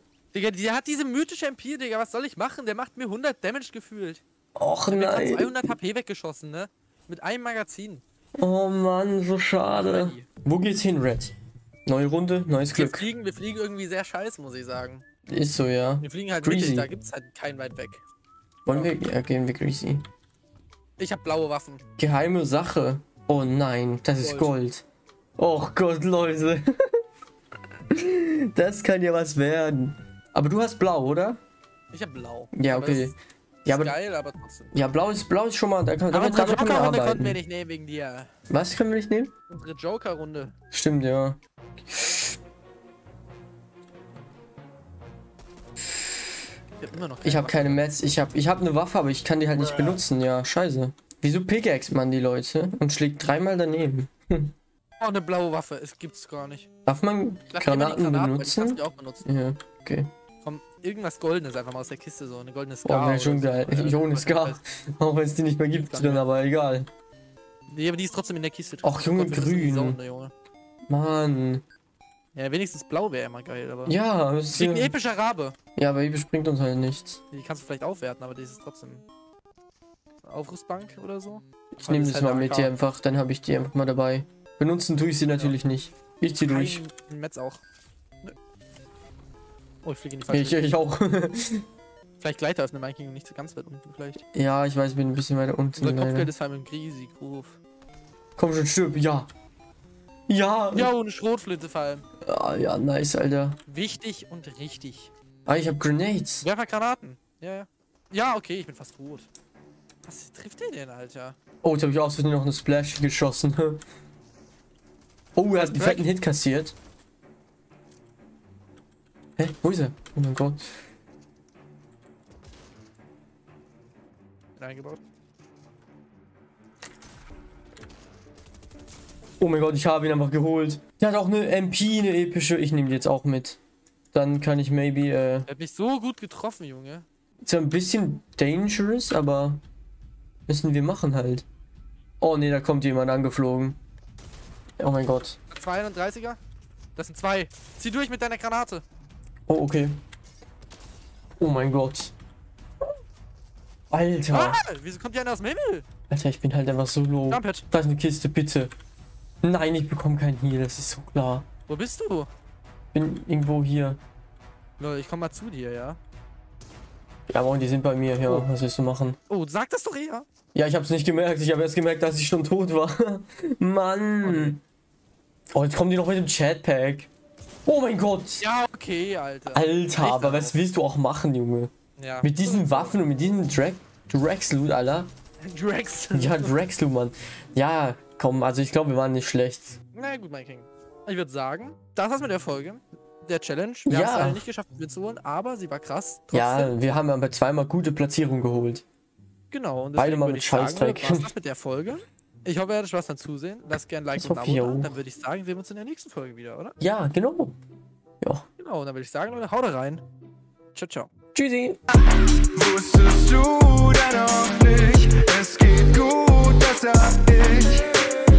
Digga, der hat diese mythische MP, Digga. Was soll ich machen? Der macht mir 100 Damage gefühlt. Och Der hat mir grad nein. 200 HP weggeschossen, ne? Mit einem Magazin. Oh Mann, so schade. Wo geht's hin, Red? Neue Runde, neues Wir Glück. fliegen, wir fliegen irgendwie sehr scheiße, muss ich sagen. Ist so, ja. Wir fliegen halt Greasy. mittig, da gibt's halt keinen weit weg. Wollen wir? Ja, gehen wir greasy. Ich hab blaue Waffen. Geheime Sache. Oh nein, das ist Gold. Och Gott, Leute. das kann ja was werden. Aber du hast blau, oder? Ich hab blau. Ja, okay. ist Ja, aber, geil, aber trotzdem. ja, blau ist blau ist schon mal. Da kann, Aber damit, unsere Joker-Runde konnten wir nicht nehmen wegen dir. Was können wir nicht nehmen? Unsere Joker-Runde. Stimmt, ja. Ich hab immer noch Ich habe keine Mets. Ich habe ich hab eine Waffe, aber ich kann die halt nicht benutzen. Ja, scheiße. Wieso pickaxe man die Leute und schlägt dreimal daneben? Hm. Oh, eine blaue Waffe. Es gibt's gar nicht. Darf man Granaten Granaten, benutzen? du auch benutzen. Ja, okay. Komm, irgendwas Goldenes einfach mal aus der Kiste, so eine goldene Oh, Scar. wäre schon geil. so. Ich ohne Scar. Auch wenn es die nicht mehr gibt drin, aber egal. Nee, aber die ist trotzdem in der Kiste drin. Ach, Junge, grün. Zone, Junge. Mann. Ja, wenigstens blau wäre immer geil, aber. Ja, Es ist, ein ja, epischer Rabe. ja, aber Ebisch bringt uns halt nichts. Die kannst du vielleicht aufwerten, aber die ist trotzdem. Aufrüstbank oder so? Ich nehme das halt mal mit dir einfach, dann habe ich die einfach mal dabei. Benutzen tue ich sie natürlich nicht. Ich zieh durch. Ein Metz auch. Nö. Oh, ich fliege in die falsche Ich, ich auch. Vielleicht Gleiter öffnen, mein King nicht so ganz weit unten vielleicht. ja, ich weiß, bin ein bisschen weiter unten. Unser Kopfgeld ist halt im Greasy Groove. Komm schon, stirb. Ja. Ja. Ja, und eine Schrotflinte vor allem. Ah, ja, nice, Alter. Wichtig und richtig. Ah, ich habe Grenades. Werfer Granaten. Ja, ja. Ja, okay, ich bin fast tot. Was trifft der denn, Alter? Oh, jetzt habe ich aus Versehen noch eine Splash geschossen. oh, er hat einen fetten Hit kassiert. Hä? Wo ist er? Oh mein Gott. Bin Oh mein Gott, ich habe ihn einfach geholt. Der hat auch eine MP, eine epische. Ich nehme die jetzt auch mit. Dann kann ich maybe, äh, Er hat mich so gut getroffen, Junge. ist ja ein bisschen dangerous, aber Müssen wir machen halt. Oh nee, da kommt jemand angeflogen. Oh mein Gott. 32er? Das sind zwei. Zieh durch mit deiner Granate. Oh, okay. Oh mein Gott. Alter. Ah, wieso kommt hier einer aus dem Himmel? Alter, ich bin halt einfach so low. Jumphead. Da ist eine Kiste, bitte. Nein, ich bekomme keinen Heal, das ist so klar. Wo bist du? Bin irgendwo hier. Lol, ich komm mal zu dir, ja. Ja, moin, die sind bei mir. Ja, Oh. was willst du machen? Oh, sag das doch eher. Ja, ich hab's nicht gemerkt. Ich habe erst gemerkt, dass ich schon tot war. Mann. Oh, jetzt kommen die noch mit dem Chatpack. Oh mein Gott. Ja, okay, Alter. Alter, aber was willst du auch machen, Junge? Ja. Mit diesen Waffen und mit diesem Drag Drexloot, Alter. Drax. Ja, Drexloot, Mann. Ja, komm, also ich glaube, wir waren nicht schlecht. Na gut, mein King. Ich würde sagen, das war's mit der Folge. Der Challenge. Wir Ja. haben es leider nicht geschafft, mitzuholen, aber sie war krass. Trotzdem. Ja, wir haben aber zweimal gute Platzierungen geholt. Genau. Und Beide mal mit ich sagen, Scheißdreck. war's das mit der Folge. Ich hoffe, ihr hattet Spaß beim Zusehen. Lasst gerne ein Like Das und ich Abo da. Dann würde ich sagen, sehen wir uns in der nächsten Folge wieder, oder? Ja, genau. Ja. Genau, und dann würde ich sagen, Leute, haut rein. Ciao, ciao. Tschüssi. Wusstest du denn auch nicht, es geht gut, besser ich